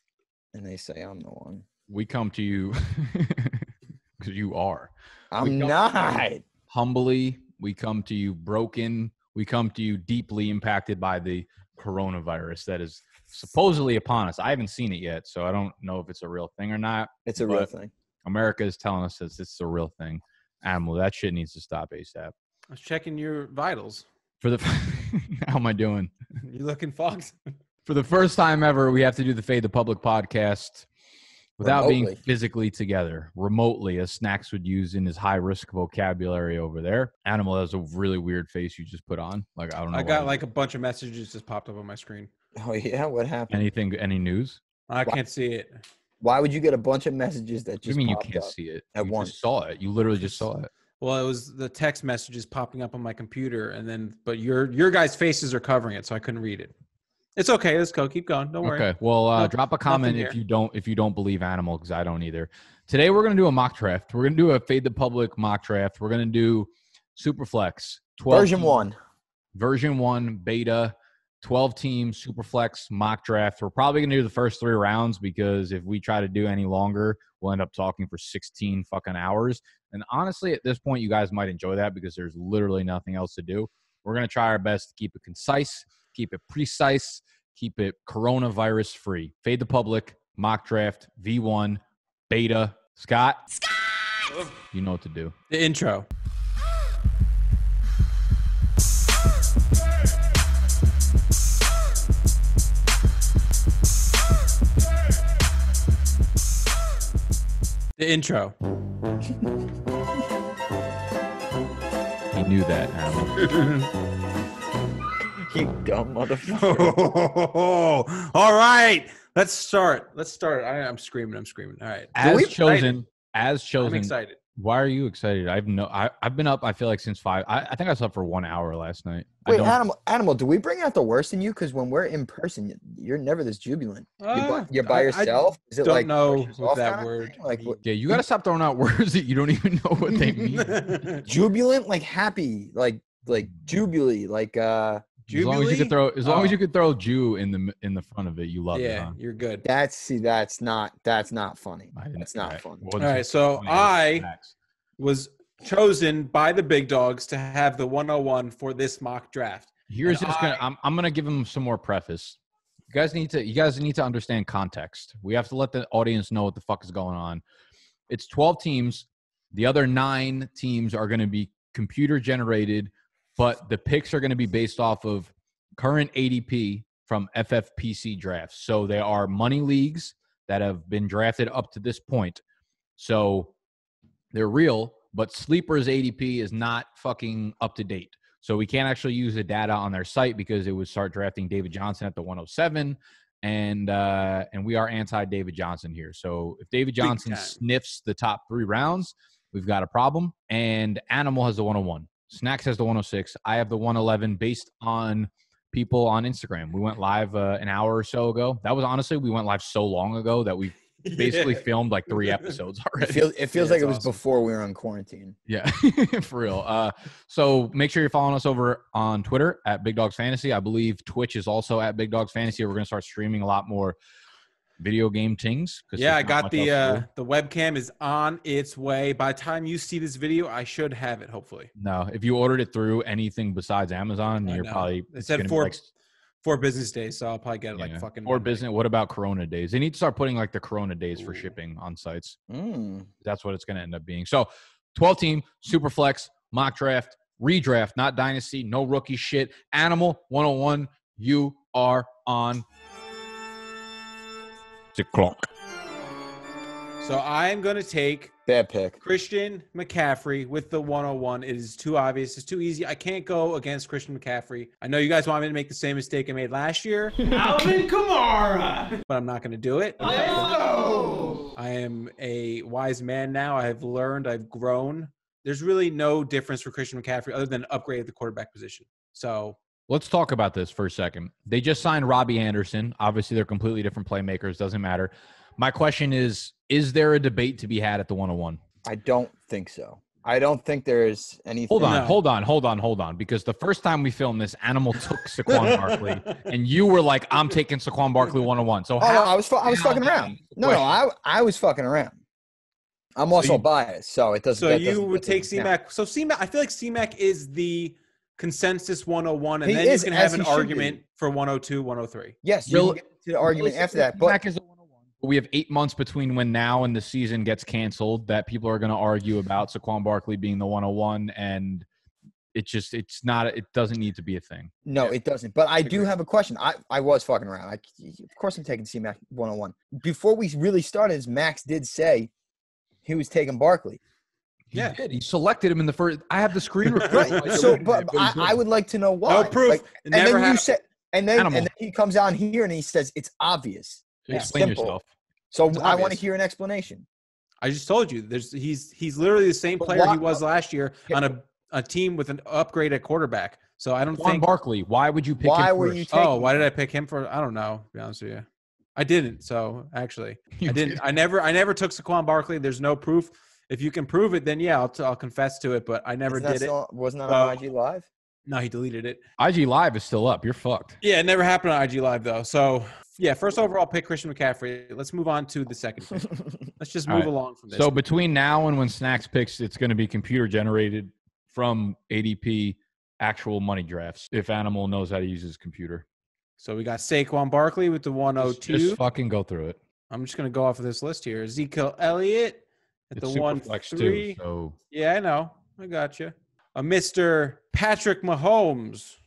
And they say I'm the one. We come to you because you are I'm don't- humbly. We come to you broken. We come to you deeply impacted by the coronavirus that is supposedly upon us. I haven't seen it yet, so I don't know if it's a real thing or not. It's a real thing. America is telling us that this is a real thing. Animal, that shit needs to stop ASAP. I was checking your vitals. For the how am I doing? You looking fox? For the first time ever, we have to do the Fade the Public podcast without being physically together, remotely, as Snacks would use in his high risk vocabulary over there. Animal has a really weird face you just put on. Like I don't know. I got like a bunch of messages just popped up on my screen. Oh yeah, what happened? anything. Any news? I can't see it. Why would you get a bunch of messages that just you mean you can't see it? at you once. just saw it. You literally just saw it. Well, it was the text messages popping up on my computer, and then but your your guys' faces are covering it, so I couldn't read it. It's okay. Let's go. Keep going. Don't worry. Okay. Well, uh, No- drop a comment if you don't if you don't believe animal because I don't either. Today we're gonna do a mock draft. We're gonna do a fade the public mock draft. We're gonna do Superflex 12 Version one. version one beta, 12 team Superflex mock draft. We're probably gonna do the first three rounds because if we try to do any longer, we'll end up talking for 16 fucking hours. And honestly, at this point, you guys might enjoy that because there's literally nothing else to do. We're gonna try our best to keep it concise, keep it precise, keep it coronavirus free. Fade the public, mock draft, V1, beta. Scott, Scott, you know what to do. The intro. The intro. He knew that. Animal. You dumb motherfucker. All right. Let's start. Let's start. I, I'm screaming. I'm screaming. All right. As we- chosen, as chosen. I'm excited. Why are you excited? I've no. I, I've been up. I feel like since five. I, I think I slept for one hour last night. Wait, animal, animal. Do we bring out the worst in you? Because when we're in person, you're never this jubilant. You're, Uh, by, you're by I- I yourself. Is it don't like know what that word thing? Like what, Yeah, you got to stop throwing out words that you don't even know what they mean. jubilant, like happy, like like jubilee, like uh. As long as you Jubilee? could throw, as long as Oh. you could throw Jew in the in the front of it, you love it. yeah, Huh? you're good. That's see, that's not that's not funny. I didn't- That's not alright, fun. wasn't All right, so I- Was chosen by the big dogs to have the 101 for this mock draft. Here's and just gonna. I- I'm I'm gonna give them some more preface. You guys need to. You guys need to understand context. We have to let the audience know what the fuck is going on. It's 12 teams. The other nine teams are going to be computer generated, but the picks are going to be based off of current ADP from FFPC drafts. So they are money leagues that have been drafted up to this point. So they're real, but Sleeper's ADP is not fucking up to date. So we can't actually use the data on their site because it would start drafting David Johnson at the 107, and uh, and we are anti David Johnson here. So if David Johnson sniffs the top three rounds, we've got a problem. And Animal has the 101, Snacks has the 106, I have the 111 based on people on Instagram. We went live uh, an hour or so ago. That was honestly we went live so long ago that we basically Yeah. filmed like three episodes It already. feels it feels Yeah, like it was awesome. before we were on quarantine. Yeah, for real. Uh, so make sure you're following us over on Twitter at Big Dogs Fantasy. I believe Twitch is also at Big Dogs Fantasy. We're gonna start streaming a lot more video game things. Yeah, I got the uh, the webcam is on its way. By the time you see this video, I should have it. Hopefully, No, if you ordered it through anything besides Amazon, I you're know. probably It said four like- four business days, so I'll probably get it like fucking Monday. business. What about Corona days? They need to start putting like the Corona days for shipping on sites. Mm. That's what it's going to end up being. So, 12 team, super flex, mock draft, redraft, not dynasty, no rookie shit. Animal 101, you are on the clock. So I am going to take Bad pick. Christian McCaffrey with the 101. It is too obvious. It's too easy. I can't go against Christian McCaffrey. I know you guys want me to make the same mistake I made last year, Alvin Kamara. but I'm not going to do it. Let's go. I am a wise man now. I have learned. I've grown. There's really no difference for Christian McCaffrey other than upgrade the quarterback position. So Let's talk about this for a second. They just signed Robbie Anderson. Obviously, they're completely different playmakers. Doesn't matter. My question is Is there a debate to be had at the 101? I don't think so. I don't think there's anything. Hold on, No. hold on, hold on, hold on. Because the first time we filmed this, Animal took Saquon Barkley, and you were like, "I'm taking Saquon Barkley 101." So Oh, no. I was fu- I was fucking around. No, no. I I was fucking around. I'm also you- biased, so it doesn't. So that you doesn't- would take doesn't count. CMAC. So CMAC, I feel like CMAC is the consensus 101, and He then is, you can have an he should argument for 102, 103. Yes, you Real- get to the argument Listen, after that, Mac but is a 101. We have eight months between when now and the season gets canceled that people are going to argue about Saquon Barkley being the 101, and it just it's not it doesn't need to be a thing. no, Yeah. it doesn't. But I do have a question. I I was fucking around. I, of course, I'm taking C-Mac 101. Before we really started, as Max did say he was taking Barkley. He Yeah. did. He selected him in the first. I have the screen recording. Right. So, he but I, I would like to know why. No proof. Like, it and never then you said, and then Animal. and then he comes down here and he says it's obvious. explain simple. yourself. So It's I want to hear an explanation. I just told you. There's he's he's literally the same But player why- he was last year Yeah. on a, a team with an upgrade at quarterback. So I don't Juan think. Barkley. Why would you pick Why him were first? you oh, why did I pick him for? I don't know. To be honest with you, I didn't. So actually, You I didn't. I never. I never took Saquon Barkley. There's no proof. If you can prove it, then yeah, I'll, t- I'll confess to it. But I never that did it. still- Wasn't that on Uh, IG Live? No, he deleted it. IG Live is still up. You're fucked. Yeah, it never happened on IG Live though. So yeah, first overall pick Christian McCaffrey. Let's move on to the second pick. Let's just move right. along from this. So between now and when Snacks picks, it's going to be computer generated from ADP actual money drafts. If Animal knows how to use his computer, So we got Saquon Barkley with the just, 102. just fucking go through it. I'm just gonna go off of this list here. Ezekiel Elliott at It's the super one three. too. So Yeah, I know. I got you. A Mr. Patrick Mahomes.